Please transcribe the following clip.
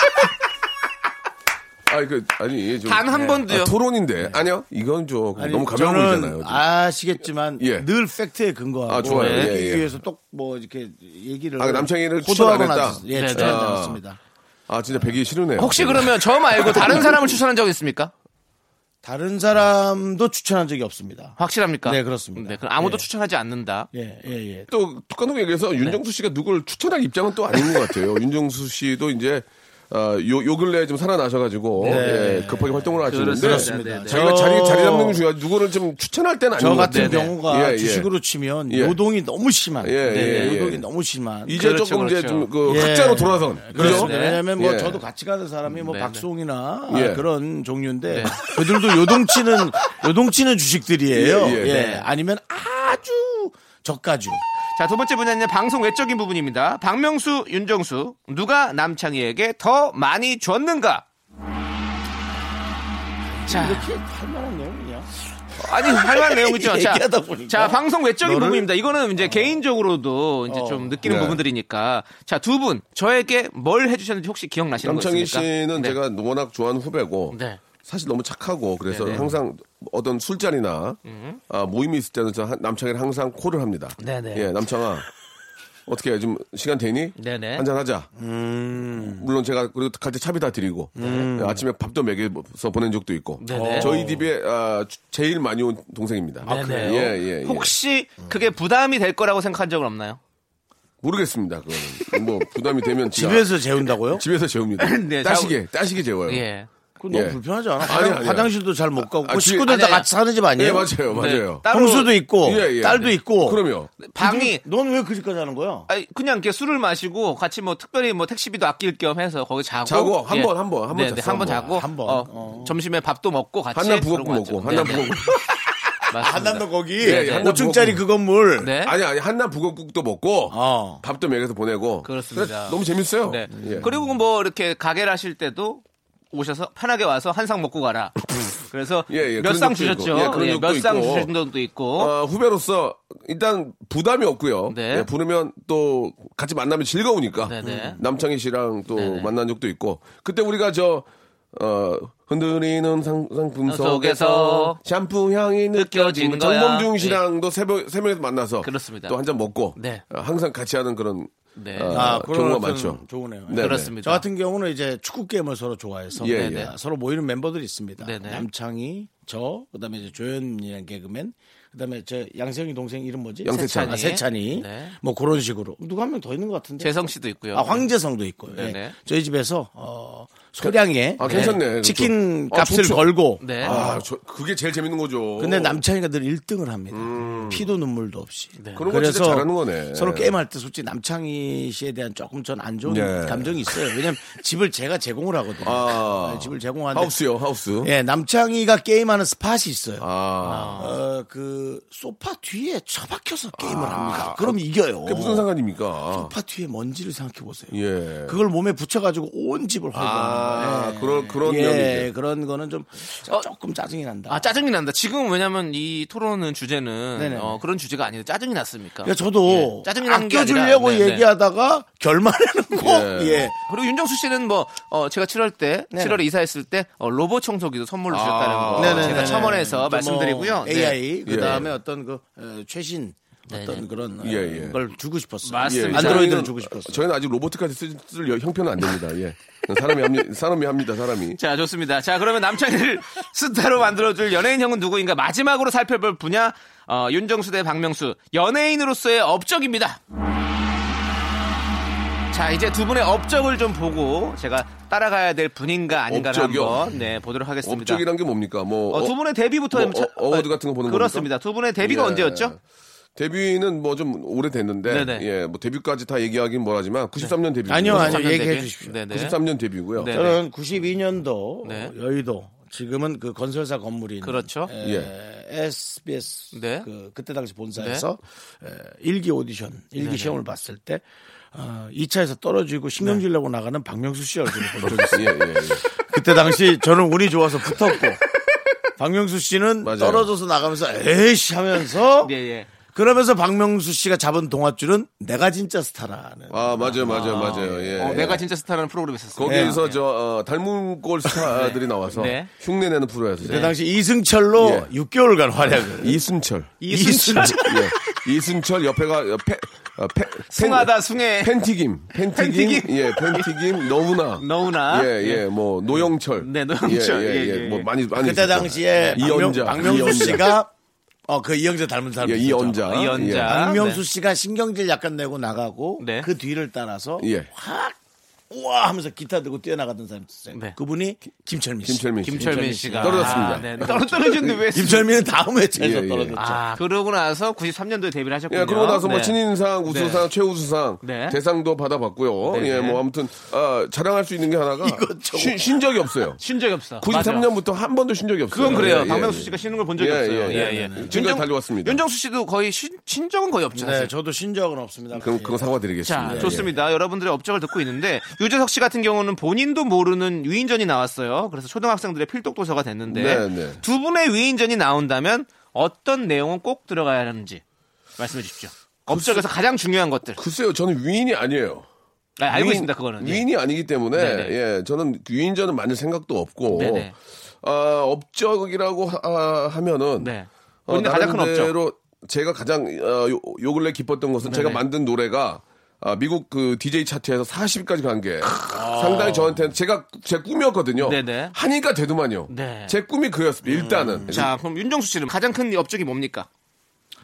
아니, 그, 아니, 좀. 단 한 번도요. 네. 아, 토론인데. 아니요. 이건 좀 아니, 너무 가벼운 저는 거잖아요. 좀. 아시겠지만 예. 늘 팩트에 근거하고 아, 좋아요. 예, 예. 위에서 또 뭐 이렇게 얘기를 아, 남창희를 호도하거나 추천 안 했다? 하지- 예, 네, 추천하지 네. 않습니다. 아, 진짜 배기 싫으네요. 혹시 그러면 저 말고 다른 사람을 추천한 적 있습니까? 다른 사람도 추천한 적이 없습니다. 확실합니까? 네, 그렇습니다. 네, 그럼 아무도 예. 추천하지 않는다. 예, 예, 예. 또 똑같은 네. 얘기해서 윤정수 씨가 누굴 추천할 입장은 또 아닌 것 같아요. 윤정수 씨도 이제 아, 요, 요 근래에 좀 살아나셔가지고 예, 급하게 활동을 하시는데 네. 그렇습니다. 네, 네, 네. 자기가 저- 자리, 자리 잡는 게 중요하지 누구를 좀 추천할 때는 아닌 저 것 같은 같아요. 네, 네. 경우가 음, 예, 예. 주식으로 치면 예. 요동이 너무 심한. 예, 예, 네, 예. 요동이 너무 심한. 이제 그렇죠, 조금 이제 그렇죠. 좀그 예. 학자로 돌아선 그죠? 그렇습니다. 왜냐하면 뭐 예. 저도 같이 가는 사람이 뭐 네, 네. 박송이나 예. 그런 종류인데 그들도 요동치는 요동치는 주식들이에요. 예, 예, 예, 네. 아니면 아주 저가주. 자, 두 번째 분야는 방송 외적인 부분입니다. 박명수, 윤정수, 누가 남창희에게 더 많이 줬는가? 자, 이렇게 할 만한 내용이냐? 아니 할만한 내용이죠. 자, 얘기하다 보니까. 자, 방송 외적인 너를- 어. 부분입니다. 이거는 이제 개인적으로도 이제 좀 느끼는 네. 부분들이니까 자 두 분 저에게 뭘 해주셨는지 혹시 기억나시는 거 남창희 있습니까? 씨는 네. 제가 워낙 좋아하는 후배고 네. 사실 너무 착하고 그래서 네네. 음. 항상 어떤 술자리나 아, 모임이 있을 때는 저 한- 남창희를 항상 콜을 합니다. 네네. 예, 남창아 어떻게 해? 지금 시간 되니? 네네. 음. 한잔 하자. 물론 제가 그리고 갈 때 차비 다 드리고 예, 아침에 밥도 먹여서 보낸 적도 있고 음. 네네. 저희 집에 아, 주- 제일 많이 온 동생입니다. 아, 그래요? 예, 예, 예. 혹시 그게 부담이 될 거라고 생각한 적은 없나요? 모르겠습니다. 그거는 뭐 부담이 되면 지가- 집에서 재운다고요? 집에서 재웁니다. 네, 따시게 따시게 재워요. 예. 그 너무 예. 불편하지 않아? 아니, 화장, 아니요. 실도 잘 못 가고 뭐 아, 집에- 식구들 다 아니, 아니. 같이 사는 집 아니에요? 예, 맞아요, 맞아요. 네? 따로- 네, 형수도 있고 예, 예. 딸도 있고. 그럼요. 방이 넌왜 그 집까지 하는 거야? 아니, 그냥 이렇게 술을 마시고 같이 뭐 특별히 뭐 택시비도 아낄 겸 해서 거기 자고 자고 한 번, 한 번, 한번 네, 네, 잤어, 한번 한 자고 번. 한 번. 어, 어. 점심에 밥도 먹고 같이 한남 그러고 부엌국 왔죠. 먹고 네, 한남 네. 부엌국 맞습니다. 한남동 거기 예, 예, 한남 5층짜리 그 건물. 네. 아니 아니 한남 북어국도 먹고 어. 밥도 먹여서 보내고 그렇습니다. 그래서 너무 재밌어요. 네. 예. 그리고 뭐 이렇게 가게를 하실 때도 오셔서 편하게 와서 한 상 먹고 가라. 그래서 예, 예, 몇 그런 상 적도 있고. 주셨죠. 예, 그런 적도 몇 상 있고. 주신 적도 있고. 어, 후배로서 일단 부담이 없고요. 네. 예, 부르면 또 같이 만나면 즐거우니까 음, 네네. 남창희 씨랑 또 네네. 만난 적도 있고 그때 우리가 저 어, 흔들리는 상, 상품 어, 속에서 속에서 샴푸 향이 느껴지는 느껴지는 거야. 네. 정범중 씨랑도 새벽 세 명에서 만나서 그렇습니다. 또 한 잔 먹고 네. 어, 항상 같이 하는 그런 네. 어, 아, 경우가 그런 많죠. 많죠. 좋으네요. 네, 그렇습니다. 저 같은 경우는 이제 축구 게임을 서로 좋아해서 예, 예. 아, 서로 모이는 멤버들이 있습니다. 네네. 남창희, 저, 그다음에 이제 조현이라는 개그맨, 그다음에 저 양세형이 동생 이름 뭐지? 양세찬. 아, 세찬이. 네. 뭐 그런 식으로 누가 한 명 더 있는 것 같은데. 재성 씨도 있고요. 아 황재성도 있고요. 예. 네네. 저희 집에서 어, 소량의 예, 아, 괜찮네. 치킨 그렇죠. 아, 값을 좋죠. 걸고. 네. 아, 저, 그게 제일 재밌는 거죠. 근데 남창이가 늘 1등을 합니다. 피도 눈물도 없이. 음. 네. 네. 그런 거 진짜 잘하는 거네. 서로 게임할 때 솔직히 남창희 씨에 대한 조금 전 안 좋은 네. 감정이 있어요. 왜냐면 집을 제가 제공을 하거든요. 아. 네, 집을 제공하는데. 하우스요, 하우스. 예, 남창희가 게임하는 스팟이 있어요. 아. 어, 그 소파 뒤에 처박혀서 게임을 합니다. 그럼 이겨요. 아. 그게 무슨 상관입니까? 소파 뒤에 먼지를 생각해 보세요. 예. 그걸 몸에 붙여가지고 온 집을 아, 활용하는. 네. 아, 그런, 그런 예, 면이죠. 그런 거는 좀 조금 짜증이 난다. 아 짜증이 난다. 지금 왜냐면 이 토론은 주제는 네네. 어, 그런 주제가 아닌데 짜증이 났습니까? 그러니까 저도 예, 짜증이 나는 게 아껴주려고 아니라, 네네. 얘기하다가 결말에는 꼭 예. 예. 그리고 윤정수 씨는 뭐 어, 제가 7월 때 네네. 아. 7월에 이사했을 때 어, 로봇 청소기도 선물로 주셨다는 거 네네네네. 아, 제가 첨언해서 뭐 말씀드리고요. 네. AI 그다음에 예. 어떤 그 어, 최신 어떤 그런 어, 예, 예. 걸 주고 싶었어요. 예. 맞습니다. 예. 안드로이드를 저희는- 주고 싶었어요. 저희는 아직 로봇까지 쓸, 쓸 형편은 안 됩니다. 예. 사람이 합니다. 사람이 합니다. 사람이. 자 좋습니다. 자 그러면 남창희를 스타로 만들어줄 연예인형은 누구인가 마지막으로 살펴볼 분야 어, 윤정수 대 박명수 연예인으로서의 업적입니다. 자, 이제 두 분의 업적을 좀 보고 제가 따라가야 될 분인가 아닌가를 업적이요? 한번 네, 보도록 하겠습니다. 업적이란 게 뭡니까? 뭐 어, 두 분의 데뷔부터 뭐, 한번 차- 어, 워드 같은 거 보는 그렇습니다. 두 분의 데뷔가 예. 언제였죠? 데뷔는 뭐 좀 오래됐는데 네네. 네. 예, 뭐 데뷔까지 다 얘기하긴 뭐하지만 93년 데뷔. 아니요, 아니요. 93년 얘기해 데뷔. 주십시오. 네네. 93년 데뷔고요. 네. 저는 92년도 네. 여의도 지금은 그 건설사 건물이 있는 그렇죠. 에, SBS 네. 그 그때 당시 본사에서 에, 일기 오디션 일기 시험을 봤을 때 어, 2차에서 떨어지고 네. 신경질 내고 나가는 박명수 씨 얼굴을 본 적이 있어요. 예, 예, 예. 그때 당시 저는 운이 좋아서 붙었고 박명수 씨는 맞아요. 떨어져서 나가면서 에이씨 하면서 예, 예. 그러면서 박명수 씨가 잡은 동아줄은 내가 진짜 스타라는 아, 맞아요, 맞아요, 맞아요. 예. 어, 내가 진짜 스타라는 프로그램이 있었어요. 거기에서 저 어, 닮은 꼴 스타들이 나와서 네. 흉내내는 프로에서 그때 당시 이승철로 예. 6개월간 활약을 이순철. 이순철 예. 이순철 옆에가 어, 패, 어, 패, 팬- 승하다 승해 팬티김, 팬티김, 팬티김. 예, 팬티김, 너무나, 너무나. 예, 예, 뭐 노영철, 네, 노영철. 예, 예, 예, 예, 예. 뭐 많이 많이 그때 있었죠. 당시에 박명, 네. 이연자, 박명수 이연자. 씨가 어 그 이영자 닮은 사람 예, 있었죠. 이연자, 아, 이연자. 박명수 네. 씨가 신경질 약간 내고 나가고 네. 그 뒤를 따라서 예. 확 우와 하면서 기타 들고 뛰어나가던 사람 있었어요. 네. 그분이 김철민 씨. 김철민 씨, 김철민 씨가 떨어졌습니다. 아, 네. 떨어 떨어졌는데 왜 김철민은 다음 회차에서 예, 예. 떨어졌죠. 아, 그러고 나서 93년도에 데뷔를 하셨군요. 예, 그러고 나서 뭐 네. 신인상, 우수상, 최우수상 네. 대상도 받아봤고요. 네. 예, 뭐 아무튼 아, 자랑할 수 있는 게 하나가 쉰, 쉰 적이 없어요. 쉰 적이 없어. 맞아요. 93년부터 한 번도 쉰 적이 없어요. 그건 그래요. 예, 예, 박명수 예. 씨가 쉬는 걸 본 적이 예, 없어요. 예, 예, 예. 예. 지금까지 달려왔습니다. 윤정수 씨도 거의 신, 신적은 거의 없죠. 네, 사실. 저도 신적은 없습니다. 그럼 그거 자, 사과드리겠습니다. 예. 좋습니다. 여러분들의 업적을 듣고 있는데 유재석 씨 같은 경우는 본인도 모르는 위인전이 나왔어요. 그래서 초등학생들의 필독 도서가 됐는데 네, 네. 두 분의 위인전이 나온다면 어떤 내용은 꼭 들어가야 하는지 말씀해 주십시오. 업적에서 가장 중요한 것들. 예. 글쎄요, 저는 위인이 아니에요. 아, 알고 위인- 있습니다. 그거는. 예. 위인이 아니기 때문에 네네. 예, 저는 위인전은 만들 생각도 없고 네네. 아, 업적이라고 하, 면은 어, 네. 본인의 가장 큰 업적. 제가 가장 어, 요, 요 근래 기뻤던 네, 것은 제가 만든 노래가 아, 미국 그 DJ 차트에서 40위까지 간 게 상당히 저한테는 제가 제 꿈이었거든요. 네네. 하니까 되더만요. 네. 음. 제 꿈이 그였습니다. 일단은. 자, 그럼 윤정수 씨는 가장 큰 업적이 뭡니까?